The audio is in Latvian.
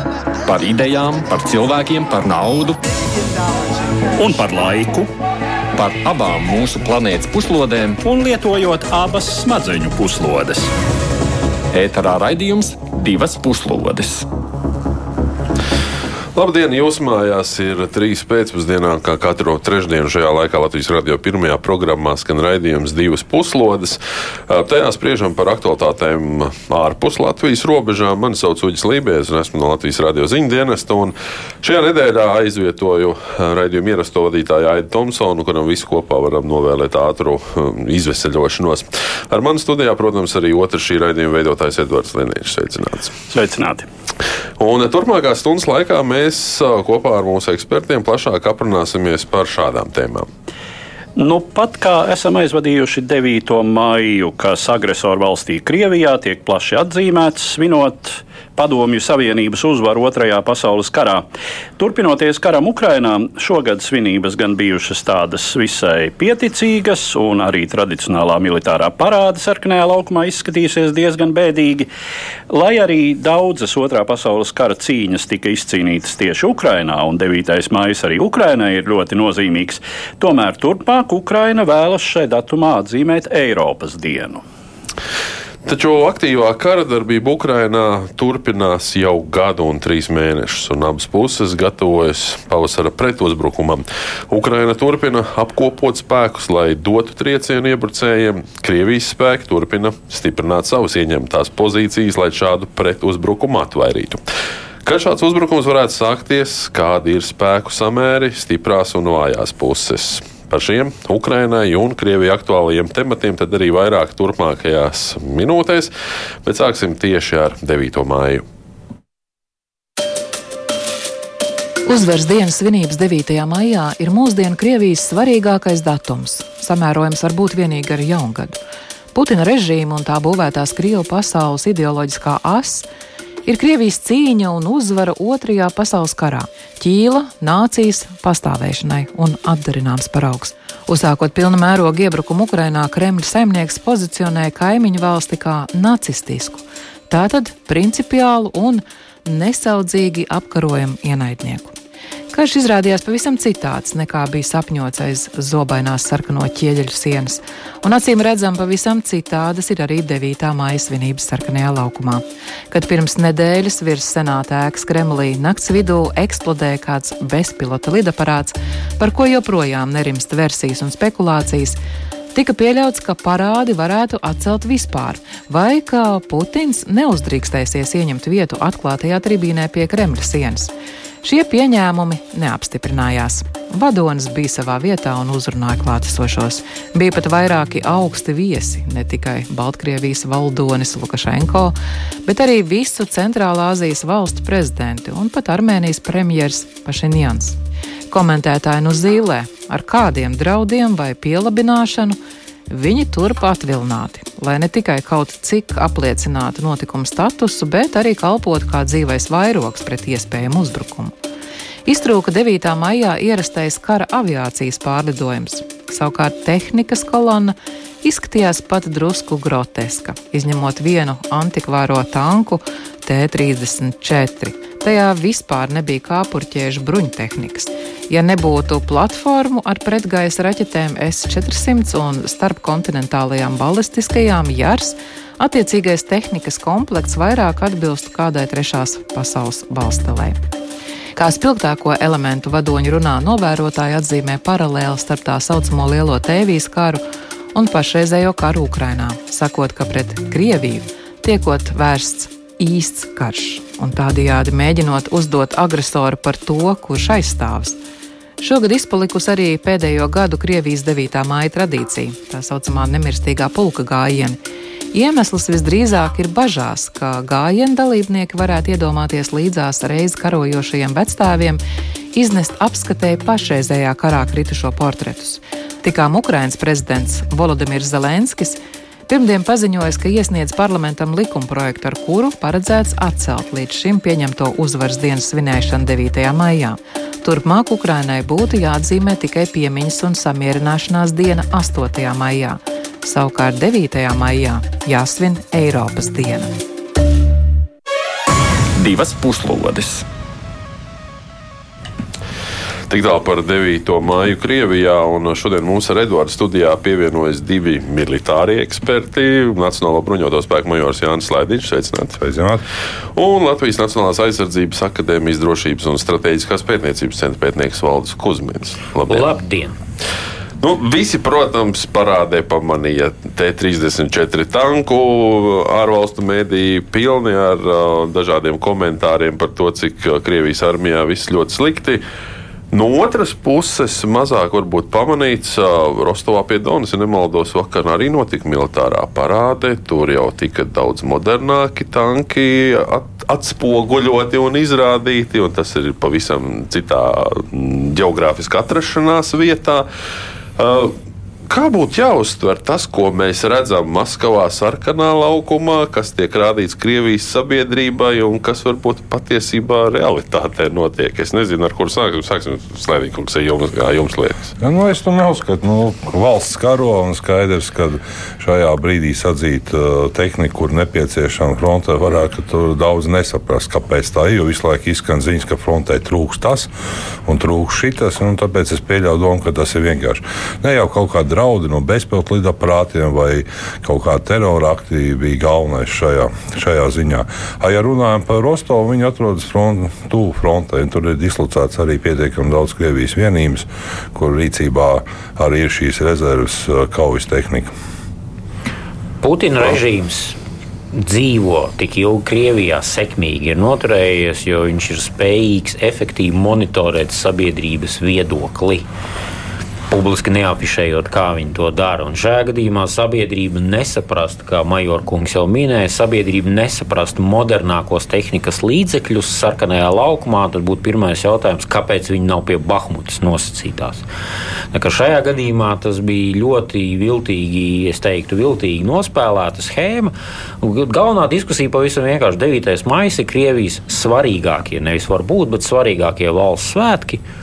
Par idejām, par cilvēkiem, par naudu un par laiku. Par abām mūsu planētas puslodēm, un lietojot abas smadzeņu puslodes. Ēterā raidījums divas puslodes. Labdien! Jūsu mājās ir trīs pēcpusdienā, kā katru trešdienu šajā laikā Latvijas radio pirmajā programmā skan raidījums divas puslodes. Tajā spriežam par aktualitātēm ārpus Latvijas robežām. Mani sauc Uģis Lībijs, un esmu no Latvijas radio ziņu dienesta. Šajā nedēļā aizvietoju raidījumu ierasto vadītāju Aidu Tomsonu, kuram visu kopā varam novēlēt ātru izveseļošanos. Ar mani studijā, protams, arī otrs šī raidījuma veidotājs Edvards Liniņš. Sveicināts! Sveicināti! Un turpmākās stundas laikā mēs kopā ar mūsu ekspertiem plašāk aprunāsimies par šādām tēmām. Nu, pat kā esam aizvadījuši 9. maiju, kas agresoru valstī Krievijā tiek plaši atzīmēts, svinot Padomju Savienības uzvaru Otrajā pasaules karā. Turpinoties karam Ukrainā, šogad svinības gan bijušas tādas visai pieticīgas, un arī tradicionālā militārā parāda sarkanajā laukumā izskatījusies diezgan bēdīgi. Lai arī daudzas Otrā pasaules kara cīņas tika izcīnītas tieši Ukrainā, un 9. maija arī Ukrainai ir ļoti nozīmīgs, tomēr turpmāk Ukraina vēlas šai datumā atzīmēt Eiropas dienu. Taču aktīvā kara darbība Ukrainā turpinās jau gadu un trīs mēnešus, un abas puses gatavojas pavasara pretuzbrukumam. Ukraina turpina apkopot spēkus, lai dotu triecienu iebrucējiem. Krievijas spēki turpina stiprināt savas ieņemtās pozīcijas, lai šādu pretuzbrukumu atvairītu. Kad šāds uzbrukums varētu sākties, kādi ir spēku samēri stiprās un vājās puses? Par šiem Ukrainai un Krievijai aktuālajiem tematiem tad arī vairāk turpmākajās minūtēs, bet sāksim tieši ar 9. māju. Uzvaras dienas svinības 9. maijā ir mūsdienu Krievijas svarīgākais datums, samērojams varbūt vienīgi ar jaungadu. Putina režīma un tā būvētās Krievu pasaules ideoloģiskā asa ir Krievijas cīņa un uzvara Otrajā pasaules karā, ķīla nācijas pastāvēšanai un atdarināms paraugs. Uzsākot pilna mēroga iebrukumu Ukrainā, Kremļa saimnieks pozicionēja kaimiņu valsti kā nacistisku, tātad principiālu un nesaudzīgi apkarojamu ienaidnieku. Karš izrādījās pavisam citāds nekā bija sapņots aiz zobainās sarkano ķieģeļu sienas, un acīm redzam, pavisam citādas ir arī 9. māja svinības sarkanajā laukumā. Kad pirms nedēļas virs senāta ēkas Kremlī nakts vidū eksplodēja kāds bezpilota lidaparāts, par ko joprojām nerimst versijas un spekulācijas, tika pieļauts, ka parādi varētu atcelt vispār, vai ka Putins neuzdrīkstēsies ieņemt vietu atklātajā tribīnē pie Kremļa sienas. Šie pieņēmumi neapstiprinājās. Vadonis bija savā vietā un uzrunāja klātesošos. Bija pat vairāki augsti viesi, ne tikai Baltkrievijas valdonis Lukašenko, bet arī visu Centrālā Azijas valstu prezidenti un pat Armēnijas premjers Pašinjans. Komentētāji nu zīlē, ar kādiem draudiem vai pielabināšanu Viņi turp atvilināti, lai ne tikai kaut cik apliecinātu notikumu statusu, bet arī kalpotu kā dzīvais vairogs pret iespējamu uzbrukumu. Iztrūka 9. maijā ierastais kara aviācijas pārlidojums. Savukārt tehnikas kolonna izskatījās pat drusku groteska, izņemot vienu antikvāro tanku T-34. Tajā vispār nebija kāpurķiežu bruņtehnikas. Ja nebūtu platformu ar pretgaisa raķetēm S-400 un starpkontinentālajām balistiskajām JARS, attiecīgais tehnikas komplekts vairāk atbilstu kādai trešās pasaules valstelē. Kā spilgtāko elementu vadoņu runā novērotāji atzīmē paralēli starp tā saucamo lielo tēvijas karu un pašreizējo karu Ukrainā, sakot, ka pret Krieviju tiekot vērsts īsts karš un tādējādi mēģinot uzdot agresoru par to, kurš aizstāvs. Šogad izpalikusi arī pēdējo gadu Krievijas 9. māja tradīcija, tā saucamā nemirstīgā pulka gājiena. Iemesls visdrīzāk ir bažās, ka gājienu dalībnieki varētu iedomāties līdzās reiz karojošajiem vecstāviem, iznest apskatēji pašreizējā karā kritušo portretus. Tikām Ukrainas prezidents Volodimirs Zelenskis Pirmdien paziņoja, ka iesniedz parlamentam likumprojektu, ar kuru paredzēts atcelt līdz šim pieņemto uzvaras dienas svinēšanu 9. maijā. Turpmāk Ukrainai būtu jāatzīmē tikai piemiņas un samierināšanās diena 8. maijā. Savukārt 9. maijā jāsvin Eiropas diena. Divas puslodes! Tik tālu par 9. māju Krievijā, un šodien mums ar Eduardu studijā pievienojas divi militārie eksperti. Nacionālo bruņoto spēku majors Jānis Laidiņš, sveicināts. Sveicināt. Un Latvijas Nacionālās aizsardzības akadēmijas drošības un strateģiskās pētniecības centra pētnieks Valdis Kuzmins. Labdien! Labdien. Nu, visi, protams, parādē pamanīja T-34 tanku, ārvalstu mēdīju pilni ar uh, dažādiem komentāriem par to, cik Krievijas armijā viss ļoti slikti. No otras puses, mazāk varbūt pamanīts, Rostovā pie Donas, ja nemaldos, vakar arī notika militārā parāde. Tur jau tika daudz modernāki tanki at, atspoguļoti un izrādīti, un tas ir pavisam citā geogrāfiskā atrašanās vietā. Uh, Kā būtu jāuztver tas, ko mēs redzam Maskavā, sarkanā laukumā, kas tiek rādīts Krievijas sabiedrībai un kas varbūt patiesībā realitātē notiek? Es nezinu, ar kuru sāksim. Sāksim Slēdīgi, kungs, jums, kā jums liekas. Ja, nu, es to neuzskatu. Nu, valsts karo un skaidrs, ka šajā brīdī sadzīt uh, tehniku, kur nepieciešama frontē, varētu tur daudz nesaprast, kāpēc tā ir. Jo visu laiku izskan ziņas, ka frontē trūks tas un trūks šitas. Un tāpēc es pieļauju domu, ka tas ir vienkārši ne jau kaut kāda draudi no bezpilota lidaparātiem vai kaut kāda terora akti bija galvenais šajā, šajā ziņā. Ja runājam par Rostovu, viņi atrodas front, tuvu frontē. Tur ir dislocēts arī pietiekami daudz Krievijas vienības, kur rīcībā arī ir šīs rezerves kaujas tehnika. Putina režīms dzīvo tik ilgi Krievijā, sekmīgi ir noturējies, jo viņš ir spējīgs efektīvi monitorēt sabiedrības viedokli publiski neafišējot, kā viņi to dara. Un šajā gadījumā sabiedrība nesaprast, kā Majorkungs jau minēja, sabiedrība nesaprast modernākos tehnikas līdzekļus sarkanajā laukumā, tad būtu pirmais jautājums, kāpēc viņi nav pie Bahmutas nosacītās. Šajā gadījumā tas bija ļoti viltīgi, es teiktu, viltīgi nospēlēta schēma. Galvenā diskusija pavisam vienkārši 9. maija ir Krievijas svarīgākie, nevis varbūt, bet svarīgākie valsts svētki